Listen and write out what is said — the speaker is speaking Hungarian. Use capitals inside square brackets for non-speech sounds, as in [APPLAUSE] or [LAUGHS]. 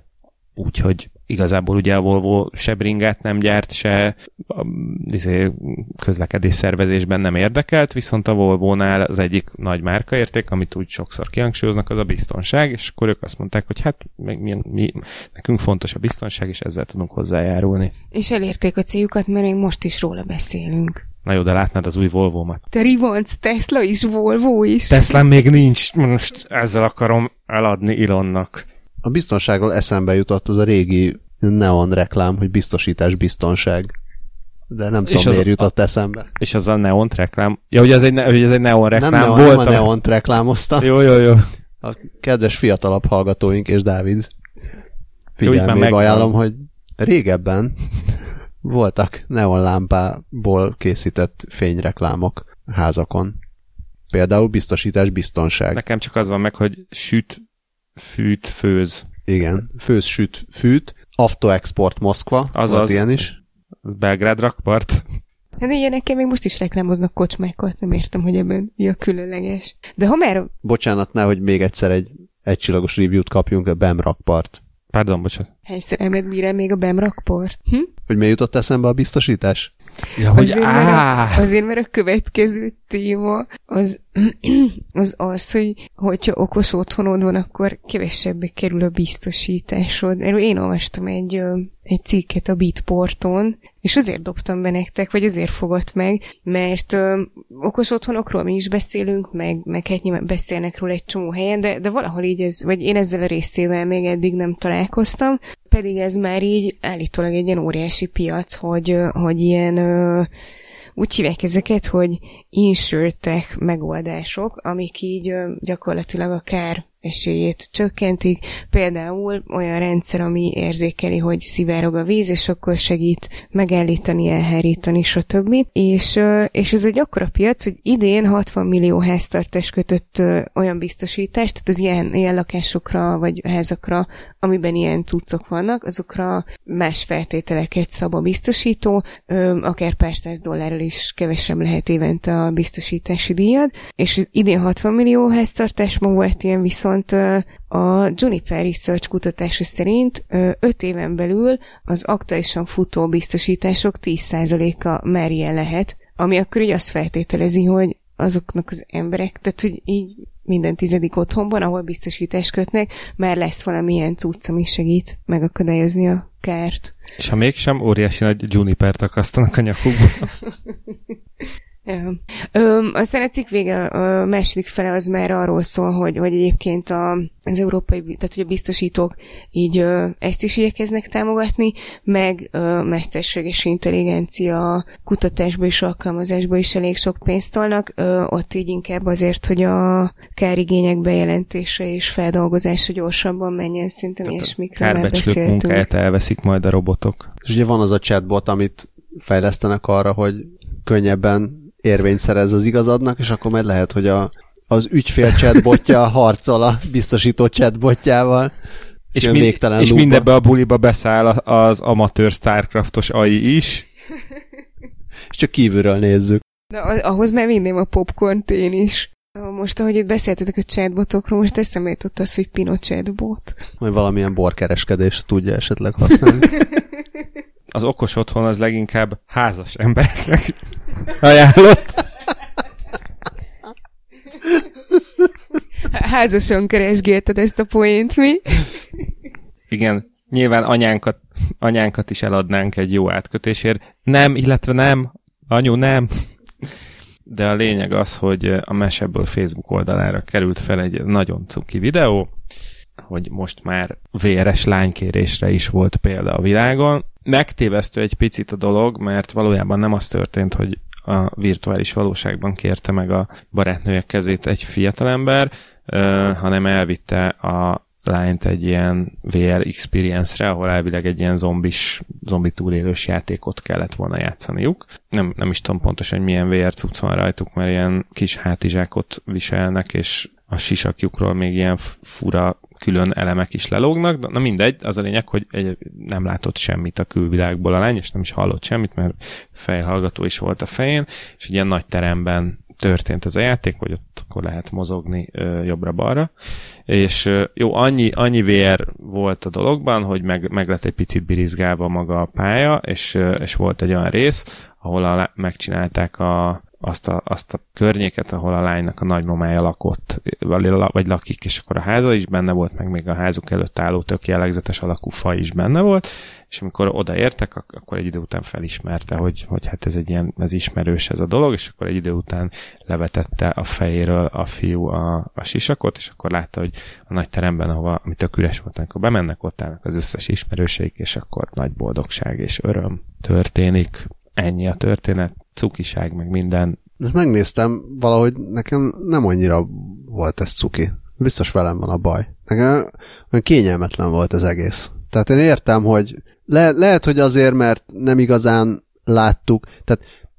úgyhogy igazából ugye a Volvo se bringát nem gyárt, se a, izé, közlekedés szervezésben nem érdekelt, viszont a Volvo-nál az egyik nagy márkaérték, amit úgy sokszor kihangsúlyoznak, az a biztonság, és akkor ők azt mondták, hogy hát mi, mi, nekünk fontos a biztonság, és ezzel tudunk hozzájárulni. És elérték a céljukat, mert még most is róla beszélünk. Na jó, de látnád az új Volvo-mat. Te Rivanc, Tesla is, Volvo is. Tesla még nincs, most ezzel akarom eladni Ilonnak. A biztonságról eszembe jutott az a régi neon reklám, hogy biztosítás, biztonság. De nem és tudom, miért jutott a, eszembe. És az a neon reklám? Ja, hogy ez egy, hogy ez egy neon reklám nem neon, volt. Nem a neon reklámozta. Jó, jó, jó. A kedves fiatalabb hallgatóink és Dávid figyelmébe ajánlom, hogy régebben voltak neonlámpából készített fényreklámok házakon. Például biztosítás, biztonság. Nekem csak az van meg, hogy süt, fűt, főz. Igen, főz, süt, fűt, Export Moszkva, az ilyen is. Belgrád rakpart. Hát igen, nekem még most is reklámoznak kocsmákat, nem értem, hogy ebben mi a különleges. De ha már... Bocsánat, hogy még egyszer egy egycsillagos review-t kapjunk, a BEM rakpart. Pardon, bocsánat. Hányszor emled mire még a BEM rakpart? Hm? Hogy mi jutott eszembe a biztosítás? Ja, hogy azért, mert a, azért, mert a következő téma az [CLEARS THROAT] az, az hogy hogyha okos otthonod van, akkor kevesebbe kerül a biztosításod. Erről én olvastam egy, egy cikket a Bitporton, és azért dobtam be nektek, vagy azért fogott meg, mert ö, okos otthonokról mi is beszélünk, meg, meg hát nyilván beszélnek róla egy csomó helyen, de, de valahol így ez, vagy én ezzel a részével még eddig nem találkoztam, pedig ez már így állítólag egy ilyen óriási piac, hogy, hogy ilyen úgy hívják ezeket, hogy insurtech megoldások, amik így gyakorlatilag a kár esélyét csökkentik. Például olyan rendszer, ami érzékeli, hogy szivárog a víz, és akkor segít megállítani, elhárítani, stb. És, és ez egy akkora piac, hogy idén 60 millió háztartás kötött olyan biztosítást, tehát az ilyen, ilyen lakásokra vagy házakra, amiben ilyen cuccok vannak, azokra más feltételeket szab a biztosító, akár pár száz dollárral is kevesebb lehet évente a biztosítási díjad, és idén 60 millió háztartás ma volt ilyen viszont viszont a Juniper Research kutatása szerint 5 éven belül az aktuálisan futó biztosítások 10%-a már ilyen lehet, ami akkor így azt feltételezi, hogy azoknak az emberek, tehát hogy így minden tizedik otthonban, ahol biztosítást kötnek, már lesz valamilyen cucc, ami segít megakadályozni a kárt. És ha mégsem, óriási nagy Junipert akasztanak a nyakukba. [LAUGHS] Ö, aztán a cikk vége, a második fele az már arról szól, hogy, hogy egyébként a, az európai, tehát hogy a biztosítók így ö, ezt is igyekeznek támogatni, meg ö, mesterséges intelligencia kutatásba és alkalmazásba is elég sok pénzt tolnak, ö, ott így inkább azért, hogy a kárigények bejelentése és feldolgozása gyorsabban menjen, szerintem ilyesmikről már beszéltünk. munkáját elveszik majd a robotok. És ugye van az a chatbot, amit fejlesztenek arra, hogy könnyebben érvényt szerez az igazadnak, és akkor majd lehet, hogy a, az ügyfél chatbotja harcol a biztosító chatbotjával. És, mind, és mindebbe a buliba beszáll az amatőr Starcraftos AI is. és csak kívülről nézzük. De ahhoz már vinném a popcornt én is. Most, ahogy itt beszéltetek a chatbotokról, most eszembe jutott az, hogy Pino chatbot. Majd valamilyen borkereskedést tudja esetleg használni. [LAUGHS] az okos otthon az leginkább házas embereknek [LAUGHS] ajánlott. [LAUGHS] házasan keresgélted ezt a poént, mi? Igen, nyilván anyánkat, anyánkat is eladnánk egy jó átkötésért. Nem, illetve nem, anyu nem. De a lényeg az, hogy a Meseből Facebook oldalára került fel egy nagyon cuki videó, hogy most már véres lánykérésre is volt példa a világon. Megtévesztő egy picit a dolog, mert valójában nem az történt, hogy a virtuális valóságban kérte meg a barátnője kezét egy fiatalember, hanem elvitte a lányt egy ilyen VR experience-re, ahol elvileg egy ilyen zombis, zombi túlélős játékot kellett volna játszaniuk. Nem, nem is tudom pontosan, hogy milyen VR cucc van rajtuk, mert ilyen kis hátizsákot viselnek, és a sisakjukról még ilyen fura külön elemek is lelógnak, de na mindegy, az a lényeg, hogy egy, nem látott semmit a külvilágból a lány, és nem is hallott semmit, mert fejhallgató is volt a fején, és egy ilyen nagy teremben történt ez a játék, hogy ott akkor lehet mozogni jobbra-balra. És jó, annyi, annyi VR volt a dologban, hogy meg, meg lett egy picit birizgálva maga a pálya, és, és volt egy olyan rész, ahol a, megcsinálták a, azt a, azt a környéket, ahol a lánynak a nagymamája lakott, vagy lakik, és akkor a háza is benne volt, meg még a házuk előtt álló tök jellegzetes alakú fa is benne volt, és amikor odaértek, akkor egy idő után felismerte, hogy, hogy hát ez egy ilyen, ez ismerős ez a dolog, és akkor egy idő után levetette a fejéről a fiú a, a sisakot, és akkor látta, hogy a nagy teremben, ahova, ami tök üres volt, amikor bemennek, ott állnak az összes ismerőség, és akkor nagy boldogság és öröm történik. Ennyi a történet, cukiság, meg minden. Ezt megnéztem, valahogy nekem nem annyira volt ez cuki. Biztos velem van a baj. Nekem olyan kényelmetlen volt az egész. Tehát én értem, hogy le, lehet, hogy azért, mert nem igazán láttuk, tehát